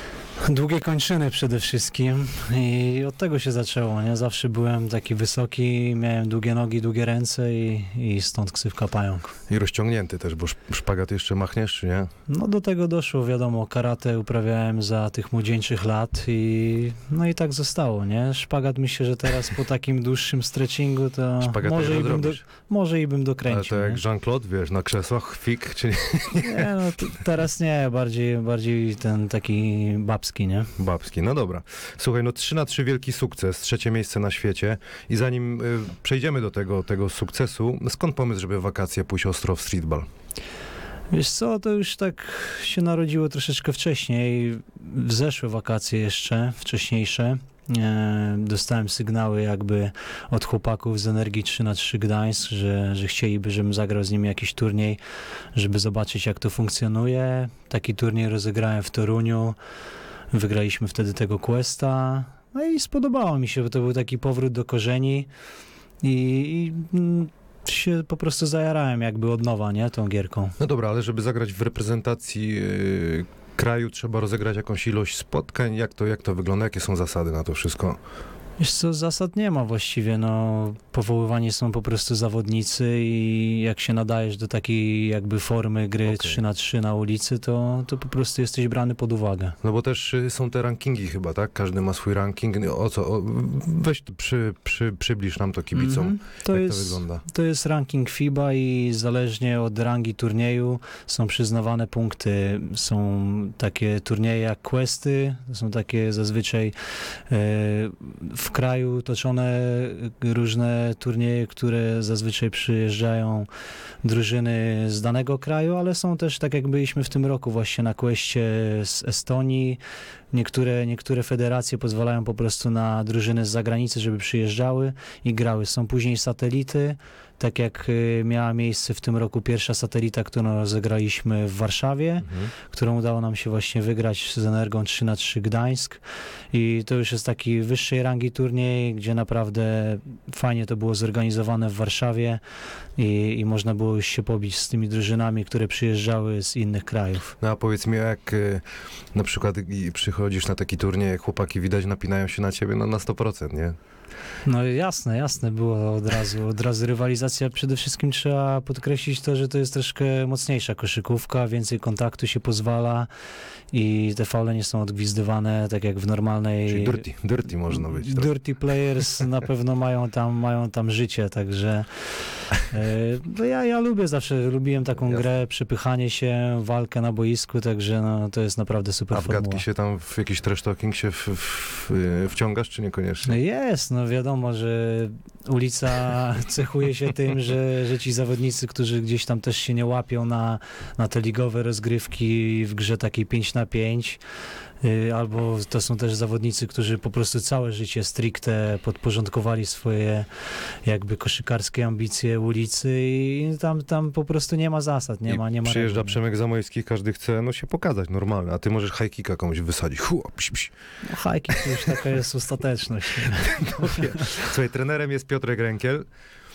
Długie kończyny przede wszystkim i od tego się zaczęło, nie? Zawsze byłem taki wysoki, miałem długie nogi, długie ręce i, i stąd ksywka pająk. I rozciągnięty też, bo sz- szpagat jeszcze machniesz, nie? No do tego doszło, wiadomo, karate uprawiałem za tych młodzieńczych lat i no i tak zostało, nie? Szpagat myślę, że teraz po takim dłuższym stretchingu to Szpagat może, i bym do, może i bym Ale dokręcił. to jak? Jean-Claude, wiesz, na krzesłach, fik, czy nie? Nie, no teraz nie, bardziej, bardziej ten taki babski, nie? Babski, no dobra. Słuchaj, no 3 na 3 wielki sukces, trzecie miejsce na świecie. I zanim y, przejdziemy do tego, tego sukcesu, skąd pomysł, żeby wakacje pójść ostro w streetball? Wiesz co, to już tak się narodziło troszeczkę wcześniej, w zeszłe wakacje jeszcze, wcześniejsze. E, dostałem sygnały jakby od chłopaków z Energii 3 na 3 Gdańsk, że, że chcieliby, żebym zagrał z nimi jakiś turniej, żeby zobaczyć jak to funkcjonuje. Taki turniej rozegrałem w Toruniu, wygraliśmy wtedy tego Questa, no i spodobało mi się, bo to był taki powrót do korzeni i, i się po prostu zajarałem jakby od nowa, nie, tą gierką. No dobra, ale żeby zagrać w reprezentacji y, kraju, trzeba rozegrać jakąś ilość spotkań. Jak to, jak to wygląda? Jakie są zasady na to wszystko? Wiesz co, zasad nie ma właściwie, no powoływani są po prostu zawodnicy i jak się nadajesz do takiej jakby formy gry Okej. 3 na 3 na ulicy, to, to po prostu jesteś brany pod uwagę. No bo też y, są te rankingi chyba, tak? Każdy ma swój ranking. O co? O, weź przy, przy, przybliż nam to kibicom. Mhm. To, jak jest, to wygląda? to jest ranking FIBA i zależnie od rangi turnieju są przyznawane punkty. Są takie turnieje jak Questy, to są takie zazwyczaj e, w kraju toczone różne turnieje, które zazwyczaj przyjeżdżają drużyny z danego kraju, ale są też tak jak byliśmy w tym roku właśnie na Questie z Estonii. Niektóre, niektóre federacje pozwalają po prostu na drużyny z zagranicy, żeby przyjeżdżały i grały. Są później satelity, tak jak y, miała miejsce w tym roku pierwsza satelita, którą rozegraliśmy w Warszawie, Mhm. którą udało nam się właśnie wygrać z Energią 3 na 3 Gdańsk i to już jest taki wyższej rangi turniej, gdzie naprawdę fajnie to było zorganizowane w Warszawie i, i można było już się pobić z tymi drużynami, które przyjeżdżały z innych krajów. No a powiedz mi, jak y, na przykład przychodzisz na taki turniej, chłopaki widać napinają się na ciebie no, na 100%, nie? No jasne, jasne było od razu, od razu rywalizacja. Przede wszystkim trzeba podkreślić to, że to jest troszkę mocniejsza koszykówka, więcej kontaktu się pozwala i te faule nie są odgwizdywane tak jak w normalnej... Czyli dirty, dirty można być. Dirty players na pewno mają tam, mają tam życie, także e, no ja, ja lubię zawsze, lubiłem taką Jasne. grę, przepychanie się, walkę na boisku, także no, to jest naprawdę super A w formuła. gadki się tam w jakiś trash talking się w, w, y, wciągasz, czy No niekoniecznie? jest, no wiadomo, że ulica cechuje się tym, że, że ci zawodnicy, którzy gdzieś tam też się nie łapią na, na te ligowe rozgrywki w grze takiej 5 na 5, y, albo to są też zawodnicy, którzy po prostu całe życie stricte podporządkowali swoje jakby koszykarskie ambicje ulicy i tam, tam po prostu nie ma zasad, nie I ma, nie ma Przyjeżdża nie? Przemek Zamojski, każdy chce no, się pokazać normalnie, a ty możesz high kicka komuś wysadzić. Hu, pś, pś. No, hajki to już taka jest ostateczność. Słuchaj, trenerem jest Piotrek Rękiel.